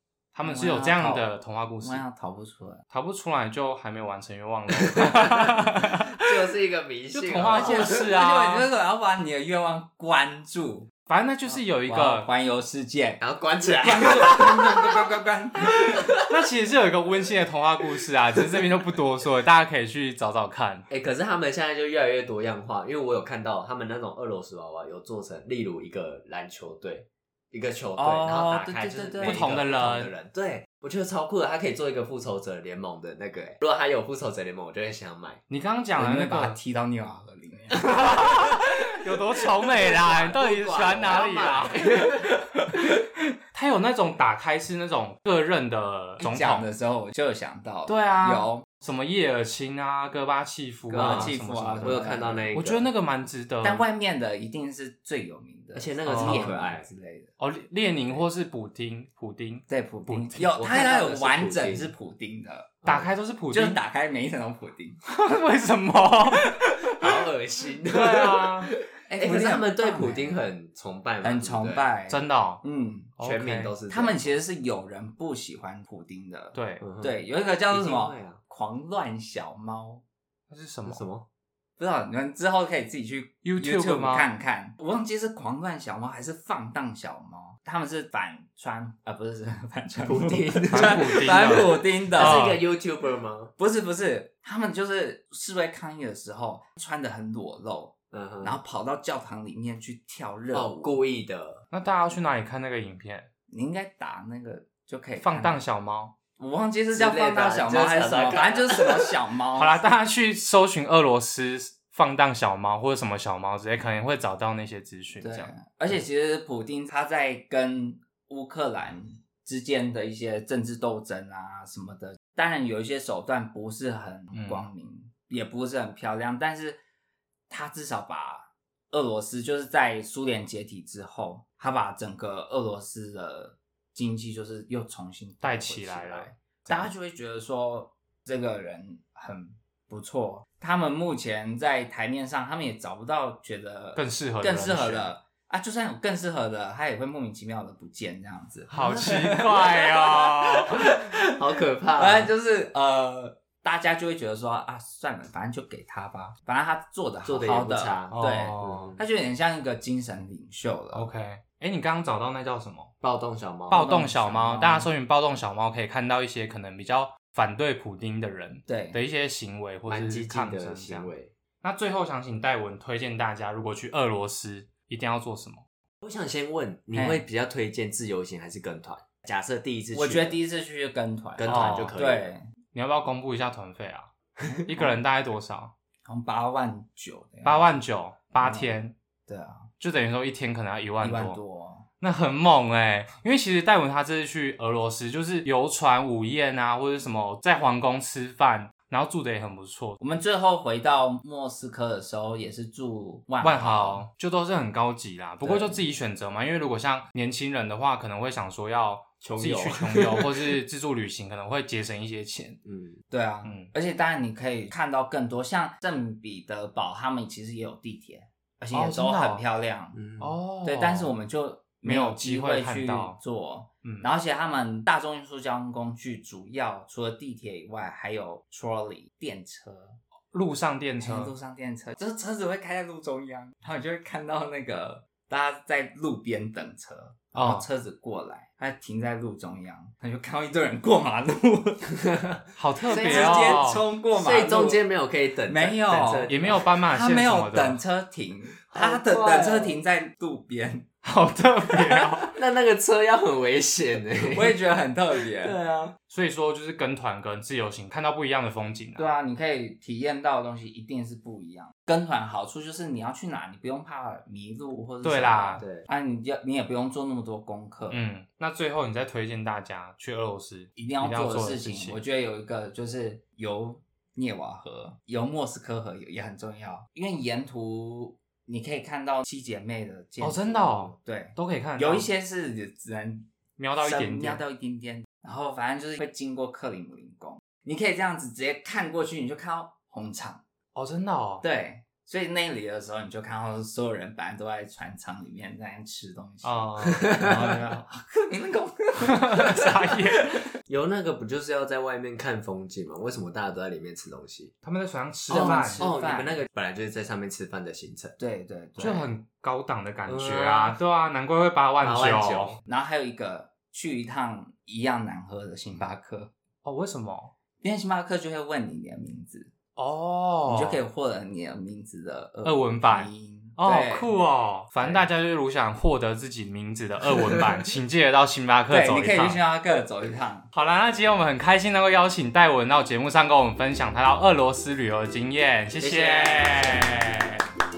他们是有这样的童话故事我，想逃不出来。逃不出来就还没完成愿 望了。就是一个迷信，哦就童话而且故事 啊而且我就是要把你的愿望关住，反正那就是有一我要个，环游世 界， 然后关起来。关住，关关关关关。 那其实是有一个温馨的童话故事啊，只是这边就不多说了，大家可以去找找看。哎、可是他们现在就越来越多样化，因为我有看到他们那种俄罗斯娃娃有做成，例如一个篮球队，一个球队，哦然后打开对就是对对每一个不同的人不同的人，对我觉得超酷的，他可以做一个复仇者联盟的那个、欸如果他有复仇者联盟，我就会想买。你刚刚讲我的那们把它个踢到尿盒里面。 有多丑美啦？你到底喜不欢管哪里啊啦 我？要买它有那种打开是那种个任的总 讲统，的时候我就有想到，对啊有什么叶尔钦啊、戈巴契夫戈啊、巴契什夫么什啊么的我有看到那一个，我觉得那个蛮值得。但外面的一定是最有名的，而且那个超列宁可爱之类的。哦，列宁或是普丁，普丁对，普普丁丁有，我它看它到的有是完普整丁是普丁的，打开都是普就是丁，打开每一层都普丁。 为什 么？好恶心。对啊，哎 哎、可是他们对普丁丁很崇拜嘛，欸很崇拜，真的哦，嗯，对不对，全民 OK 都是这样。他们其实是有人不喜欢普丁的，对。嗯哼对，有一个叫做什么一定会啊“狂乱小猫那是什么什？么？”，不知道你们之后可以自己去 YouTube 吗看看，我忘记是“狂乱小猫”还是“放荡小猫”，他们是反川啊、不是是反川普丁反普丁的 反普丁哦的，他是一个 YouTuber 吗？不是不是，他们就是示威抗议的时候穿的很裸露，嗯哼，然后跑到教堂里面去跳热哦，舞，故意的，那大家要去哪里看那个影片？你应该打那个就可以放看到荡小猫。我忘记是叫放大小之类猫的还是什么，就是反正就是什么小猫。好啦，大家去搜寻俄罗斯放荡小猫或者什么小猫之类，可能会找到那些资讯。这对样，，而且其实普丁他在跟乌克兰之间的一些政治斗争啊什么的，当然有一些手段不是很嗯光明，也不是很漂亮，但是他至少把俄罗斯就是在苏联解体之后，他把整个俄罗斯的经济就是又重新带回起来了大家就会觉得说这个人很不错。他们目前在台面上，他们也找不到觉得更适合的更适合人的啊，就算有更适合的，他也会莫名其妙的不见这样子。好奇怪哦。好可怕、 哦反正就是呃，大家就会觉得说啊，算了，反正就给他吧，反正他做的好做得好也不的，差哦对，哦他就有点像一个精神领袖了。 OK，哎、你刚刚找到那叫什么？暴动小猫，暴动动小小猫，猫大家搜寻暴动小猫，可以看到一些可能比较反对普丁的人对的一些行为或蛮者是激进抗的争这行样。为。那最后想请戴文推荐大家，如果去俄罗斯一定要做什么？我想先问，你会比较推荐自由行还是跟团？假设第一次去，我觉得第一哦一次去就跟团，跟团就可以了对，你要不要公布一下团费啊？一个人大概多少？好像八万九的样子，八万九，八天，对啊，就等于说一天可能要一万一多。万多，那很猛哎、因为其实戴文他这次去俄罗斯，就是游船午宴啊，或者什么在皇宫吃饭，然后住的也很不错，我们最后回到莫斯科的时候，也是住万万豪就都是很高级啦，不过就对自己选择嘛，因为如果像年轻人的话，可能会想说要自穷己游去 穷游或是自助旅行，可能会节省一些钱。嗯，对啊，嗯而且当然你可以看到更多，像圣彼得堡他们其实也有地铁，而且哦也真都的哦很漂亮。嗯，哦对，但是我们就没有有机机会看去到做。嗯，然后，而且他们大众运输交通工具主要除了地铁以外，还有 trolley 电车、路上电车，路上电车，哎就是车子会开在路中央，然后你就会看到那个大家在路边等车，然后哦车子过来，他停在路中央，他就看到一堆人过马路， 好特直别接哦，冲过马路，所以中间没有可以等，没有等车啊也没有斑马线他什么没有等的，车停，好他等怪哦等车停在路 边，好特别哦。那那个车要很危险 呢、我也觉得很特别。对啊，所以说，就是跟团跟自由行看到不一样的风景啊。对啊，你可以体验到的东西一定是不一样。跟团好处就是你要去哪，你不用怕迷路或者对啦 对，啊，你要你也不用做那么多功课，，嗯，那最后你再推荐大家去俄罗斯一定要做的一定事要做的事情，情我觉得有一个就是游涅瓦河、游莫斯科河也很重要，因为沿途你可以看到七姐妹的建哦筑真的哦对，都可以看得到，有一些是你只能瞄到一点瞄点，到一点点，然后反正就是会经过克里姆林宫，你可以这样子直接看过去，你就看到红场。哦，真的哦，对，所以那里的时候，你就看到所有人本来都在船舱里面在那吃东西，啊，然后就 你们狗， 傻眼，游那个不就是要在外面看风景吗？为什么大家都在里面吃东西？他们在船上吃哦饭，吃哦，你饭们那个本来就是在上面吃饭的行程，对对对，就。很高档的感觉啊，嗯对啊，难怪会八八万万九九然后还有一个去一趟一样难喝的星巴克，哦，为什么？因为星巴克就会问你你的名字，哦，你就可以获得你的名字的俄文版拼音哦，好酷！哦！反正大家就是如想获得自己名字的俄文 版，请记得到星巴克对走对，一你可以去星趟。巴克走一趟。好啦，那今天我们很开心能够邀请戴文到节目上跟我们分享他到俄罗斯旅游的经验，谢谢谢